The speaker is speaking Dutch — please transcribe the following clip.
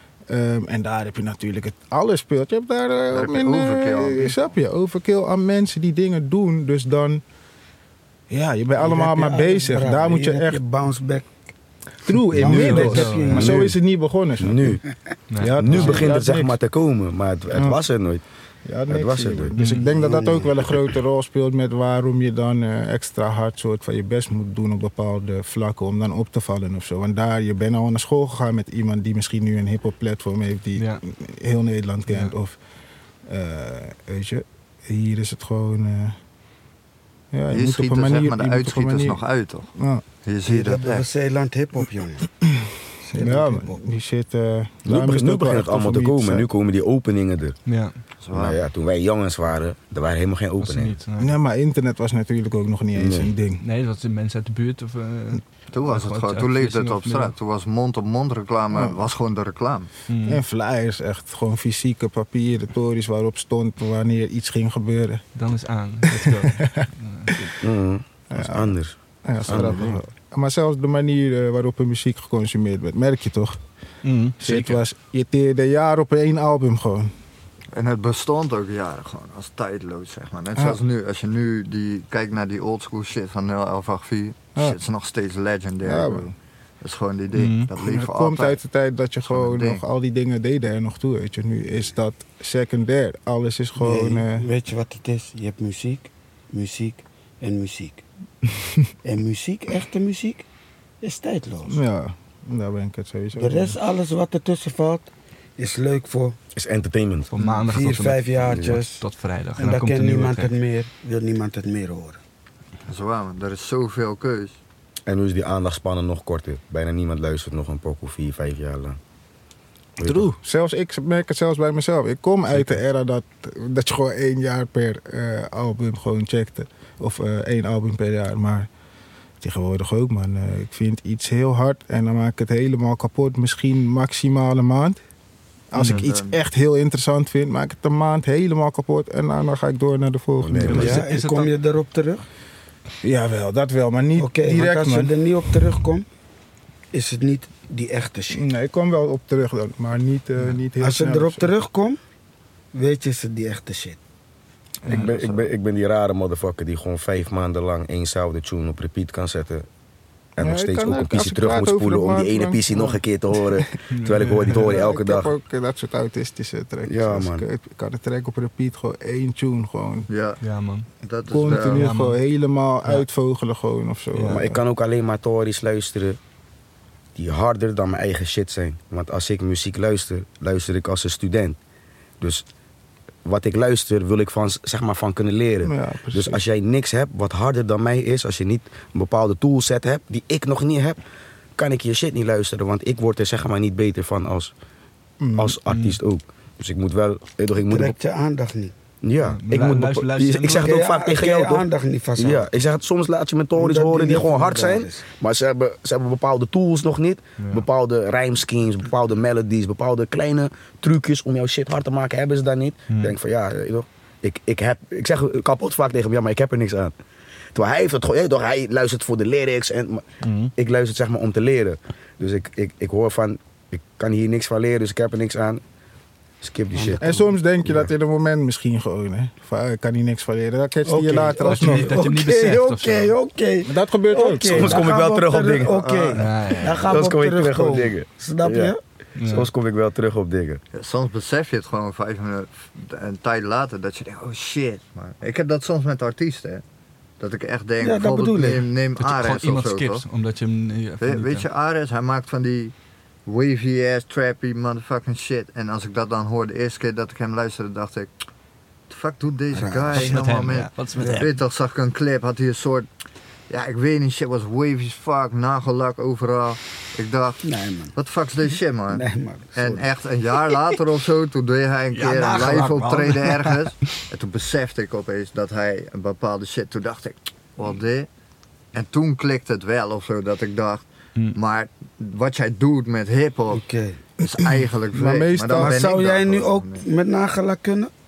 Ehm, en daar heb je natuurlijk het alles speelt. Je hebt daar, eh, heb je min, eh, overkill aan. snap je, overkill aan mensen die dingen doen. Dus dan, ja, je bent allemaal Hier heb maar je alles, bezig. bro. daar moet Hier je heb echt bounce back. true in Ja, willen. dat heb je- Maar zo is het niet begonnen. snap je? Nu, Nee. Ja, nu dus begint het inderdaad zeg niks. maar te komen, maar het, het Ja. was er nooit. Ja, Het was het, joh. hoor. Dus ik denk dat dat ook wel een grote rol speelt met waarom je dan eh, extra hard soort van je best moet doen op bepaalde vlakken om dan op te vallen of zo. Want daar, je bent al naar school gegaan met iemand die misschien nu een hip-hop platform heeft die Ja. heel Nederland kent. Ja. Of eh, weet je, hier is het gewoon. eh, ja, je Hier moet op schieten een manier. zeg maar de je moet op een uitschieters manier- nog uit, toch? Ja, Hier zie je Hier dat hebben we echt. Zeeland hip-hop, jongen. Zeeland ja, maar hip-hop. die shit. eh, daarom is Nu, begint- ook nu wel begint echt het allemaal te om iets, komen, eh, nu komen die openingen er. Ja, Zwaar. Nou ja, toen wij jongens waren, er waren helemaal geen was er openingen. niet. nee. Nee, maar internet was natuurlijk ook nog niet eens Nee. een ding. Nee, dat zijn mensen uit de buurt of... eh, Toen was het Gewoon gewoon, uit toen leefde het Vlissingen op of straat. Toen was mond-op-mond reclame, Ja. was gewoon de reclame. mm. En flyers, echt gewoon fysieke papieren, tories waarop stond wanneer iets ging gebeuren. Dan is aan. Let's go. Ja, Mhm, Dat is anders. Ja, dat is Ah, grappig. Maar zelfs de manier eh, waarop er muziek geconsumeerd werd, merk je toch? mm. Shit was, je teerde jaar op één album gewoon. En het bestond ook jaren gewoon als tijdloos, zeg maar. Net Ja. zoals nu, als je nu die, kijkt naar die oldschool shit van 0184, Ja. shit is nog steeds legendary. Ja, bro. man. dat is gewoon die ding, Mhm. dat Maar leeft Het voor komt uit altijd. de tijd dat je Gewoon gewoon een nog ding. al die dingen deden er nog toe, weet je. Nu is dat secundair. Alles is gewoon... Nee, eh, Weet je wat het is? Je hebt muziek, muziek en muziek. en muziek, echte muziek, is tijdloos. ja, daar ben ik het sowieso. De rest, alles wat ertussen valt, is leuk voor Het is entertainment. Van maandag vier, tot, en met- vijf jaartjes. tot vrijdag. En dan komt er kent nieuwe niemand track. het meer, wil niemand het meer horen. Dat is waar, man. Er is zoveel keus. En nu is die aandachtspannen nog korter. Bijna niemand luistert nog een pokoe vier, vijf jaar lang. Weet je True. toch? Zelfs ik merk het zelfs bij mezelf. Ik kom uit de era dat, dat je gewoon één jaar per eh, album gewoon checkte. Of eh, één album per jaar. Maar tegenwoordig ook, man. Eh, ik vind iets heel hard en dan maak ik het helemaal kapot. Misschien maximaal een maand. Als ik Ja, iets dan- echt heel interessant vind, maak ik het een maand helemaal kapot. En daarna ga ik door naar de volgende. Nee, maar Ja, is het- is en het kom dan- je erop terug? Jawel, dat wel. Maar niet Oké, want direct, als man. je er niet op terugkomt, is het niet die echte shit. Nee, ik kom wel op terug dan. Maar niet, eh, niet heel Als je snel erop of zo. terugkomt, weet je, is het die echte shit. Ik ben, ik, ben, ik ben die rare motherfucker die gewoon vijf maanden lang éénzelfde tune op repeat kan zetten. En Ja, nog ik steeds kan ook ook. een Als piece ik terug praat moet over spoelen een om die maand ene lang- piece nog een keer te horen. Terwijl ik hoor, dit hoor je elke ik dag. heb ook eh, dat soort autistische tracks. Ja, Als man. Ik, ik had een track op repeat, gewoon één tune. Gewoon Ja, Ja, man. dat is continu wel- ja, man. gewoon helemaal uitvogelen gewoon of zo. Ja. Maar ik kan ook alleen maar Tories luisteren die harder dan mijn eigen shit zijn. Want als ik muziek luister, luister ik als een student. Dus wat ik luister, wil ik van, zeg maar, van kunnen leren. Ja, precies. dus als jij niks hebt wat harder dan mij is, als je niet een bepaalde toolset hebt die ik nog niet heb, kan ik je shit niet luisteren. Want ik word er zeg maar niet beter van als, Mm. als artiest ook. Dus ik moet wel, weet toch, ik moet Trekt je aandacht niet. Ja, ik, lu- moet luister- bepa- luister- ik zeg het ook vaak tegen jou, je toch? aandacht niet vast Ja, ik zeg het, soms laat je met tories Omdat die horen die niet gewoon hard voelbaar zijn. is. Maar ze hebben, ze hebben bepaalde tools nog niet. Bepaalde rijmschemes, bepaalde melodies, bepaalde kleine trucjes om jouw shit hard te maken hebben ze daar niet. Ik denk van ja, eh, toch, ik, ik, heb, ik zeg kapot vaak tegen hem, ja maar ik heb er niks aan. Terwijl hij heeft het gewoon, eh, toch, hij luistert voor de lyrics en maar ik luister zeg maar om te leren. Dus ik, ik, ik hoor van, ik kan hier niks van leren, dus ik heb er niks aan. Skip die shit. En soms denk je dat in het moment misschien gewoon, hè. Van, ah, ik kan hier niks van leren. Dan catch die je Oké, later oké, alsnog. dat je hem niet beseft of zo. Oké, oké, Maar dat gebeurt ook. oké. Soms daar kom ik gaan wel we terug op terug- dingen. Oké, Ah, ja, ja. daar gaan we Soms op kom ik terug op terugkomen. dingen. Snap je? Ja. Soms kom ik wel terug op dingen. Ja, soms besef je het gewoon vijf minuten een tijd later dat je denkt, oh shit. Maar ik heb dat soms met artiesten. hè. Dat ik echt denk, Ja, dat bijvoorbeeld bedoel ik. neem, neem Dat je gewoon Ares of iemand zo, toch? skipt, omdat je hem... eh, even We- niet weet je, kent. Ares, hij maakt van die wavy ass, trappy motherfucking shit. En als ik dat dan hoorde, de eerste keer dat ik hem luisterde, dacht ik... "The fuck doet deze guy Wat is met helemaal hem? mee?" Ja, Wat is met Ik hem? Weet toch, zag ik een clip, had hij een soort... Ja, ik weet niet, shit was wavy as fuck, nagellak overal. Ik dacht, Nee, man. wat fuck is deze shit, man? Nee, man. Ah. En echt een jaar later of zo, toen deed hij een Ja, keer een nagelak, live man. optreden ergens. En toen besefte ik opeens dat hij een bepaalde shit, toen dacht ik, wat dit? En toen klikte het wel of zo, dat ik dacht, Hmm. maar wat jij doet met hip-hop Oké. is eigenlijk Maar vreemd. dan meestal- ben Maar ik zou daar jij nu gewoon ook mee. met nagelak kunnen?